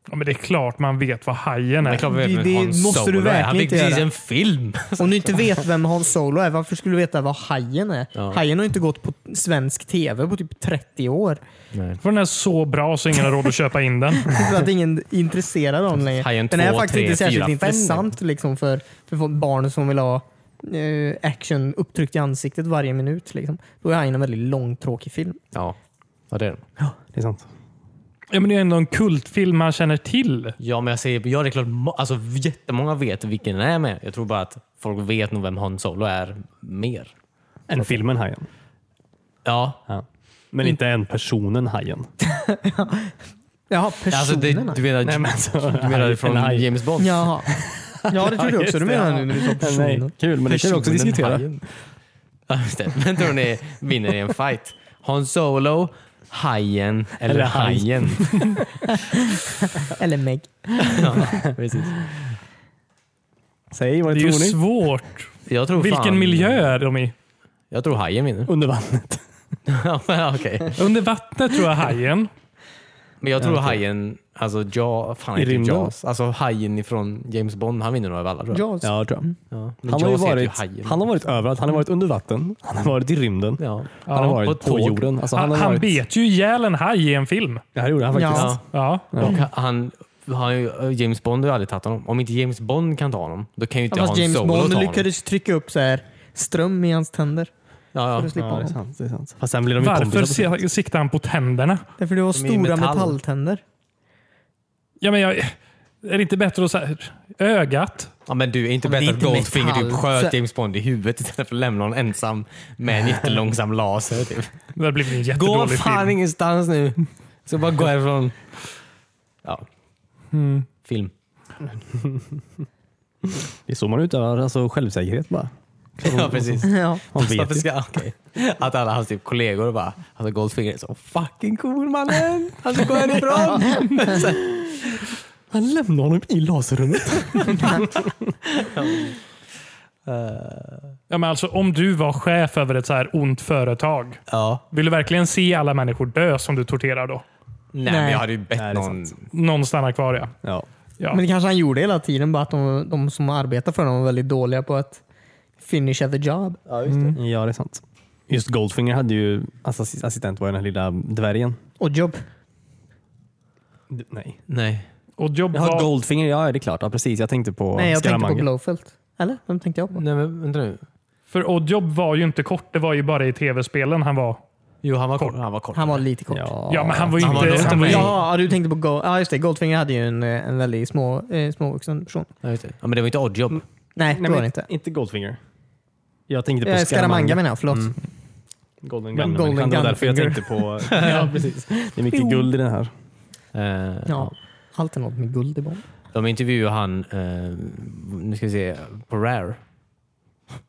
Ja, men det är klart man vet vad hajen Men är. klart vi Det- vet det vem Han måste Solo du är. Han verkligen fick inte precis göra. en film. Om du inte vet vem Han Solo är, varför skulle du veta vad Hajen är? Ja. Hajen har inte gått på svensk tv på typ 30 år. För den är så bra så ingen har råd att köpa in den. För Typ att ingen är intresserad av den längre. Alltså, Hajen den är två, faktiskt tre, inte särskilt fyra, fem. intressant liksom, för, för folk- barn som vill ha eh, action upptryckt i ansiktet varje minut. Liksom. Då är Hajen en väldigt långtråkig film. Ja, ja det är den. Det är sant. Ja, men det är ändå en kultfilm man känner till. Ja, men jag säger, ja, det är klart, må- alltså, jättemånga vet vilken den är med. Jag tror bara att folk vet nog vem Han Solo är mer. En filmen Hajen. Ja, Men inte en personen Hajen. Jaha, alltså, det, personerna? du menar, Nej, men alltså, du menar haj- från en haj. James Bond? Jaha. Ja, det trodde jag också du menade nu när du sa personer. Nej, kul, men det kan vi också Personen diskutera. hajen. Ja, just det. Vem tror ni vinner i en fight? Han Solo, Hajen eller, Eller haj. Hajen? Eller Meg. ja, precis. Säg vad Det det är ju tror ni? svårt. Jag tror Vilken fan, miljö är de i? Jag tror Hajen vinner. Under vattnet. Ja, men Okej. Under vattnet tror jag hajen. Men jag tror Hajen, alltså ja, fan I heter rymden? Jaws. Alltså Hajen ifrån James Bond, han vinner nog av alla tror jag. Jaws. Ja, tror jag. Ja. men Han har, ju Jaws heter varit, Hajen. han har varit överallt. Han har varit under vatten. Han har varit i rymden. Ja. Han har på varit ett på, tåg. jorden. Alltså, Han, har han varit... bet ju ihjäl en haj i en film. Det här gjorde han faktiskt. Ja. Ja. Ja. Och han, han har ju- James Bond har ju aldrig tagit honom. Om inte James Bond kan ta honom, då kan ju inte Ja, fast Han James Solo Bond ta honom. lyckades trycka upp så här ström i hans tänder. Ja, För ja. att slippa Ja, det är honom. sant. Det är sant. Fast sen blir de ju Varför kompisar. se- siktar han på tänderna? Därför det var De är i stora metall. metalltänder. Ja, men jag, är det inte bättre att säga ögat? Ja, men du, är inte Men det bättre är att inte Goldfinger typ metall, sköt så- James Bond i huvudet istället för att lämna honom ensam med en jättelångsam laser? Typ. Det har blivit en Gå jättedålig fan film. ingenstans nu! Så bara gå härifrån. Hmm. Ja. Film. Det är så man utövar alltså, självsäkerhet bara. Ja, precis. Ja. Man Fast vet varför ju. ska, okej. Att alla hans typ, kollegor bara, alltså Goldfinger är så fucking cool mannen! Han ska gå härifrån! Men sen- Han lämnar honom i laserrummet. Ja, men alltså, om du var chef över ett så här ont företag, ja. vill du verkligen se alla människor dö som du torterar då? Nej, Nej. men jag hade ju bett Nej, det är någon... Någon stannar kvar ja. Ja. ja. Men det kanske han gjorde hela tiden, bara att de, de som arbetar för honom var väldigt dåliga på att finisha the job. ja, det är sant. Just Goldfinger hade ju alltså, assis- assistent var ju den här lilla dvärgen. Och jobb. D- nej. Nej. Och jobb Jaha, var... Goldfinger, ja det är klart. Ja, precis. Jag tänkte på Nej, jag tänkte på Scaramanga. Blowfelt. Eller? Vem tänkte jag på? Nej men vänta nu. För Oddjob var ju inte kort, det var ju bara i tv-spelen han var. Jo, han var kort. Han var kort. Han var lite kort. Ja. Ja, men han var ju Han var inte... nog han inte var ju, med. Ja, du tänkte på Gold... Ja, just det. Goldfinger hade ju en, eh, en väldigt små, eh, småvuxen person. Ja, just det. Ja, men det var inte Oddjob. Nej, det Nej, var men det inte. Inte Goldfinger. Jag tänkte på Eh, Scaramanga Scaramanga. menar jag, förlåt. Mm. Golden Golden Gun. Golden det var därför jag Gunfinger. tänkte på... ja, precis. Det är mycket guld i den här. Eh, Ja. Allt är något med guld i Bond. De intervjuar han, eh, nu ska vi se, på Rare. Jag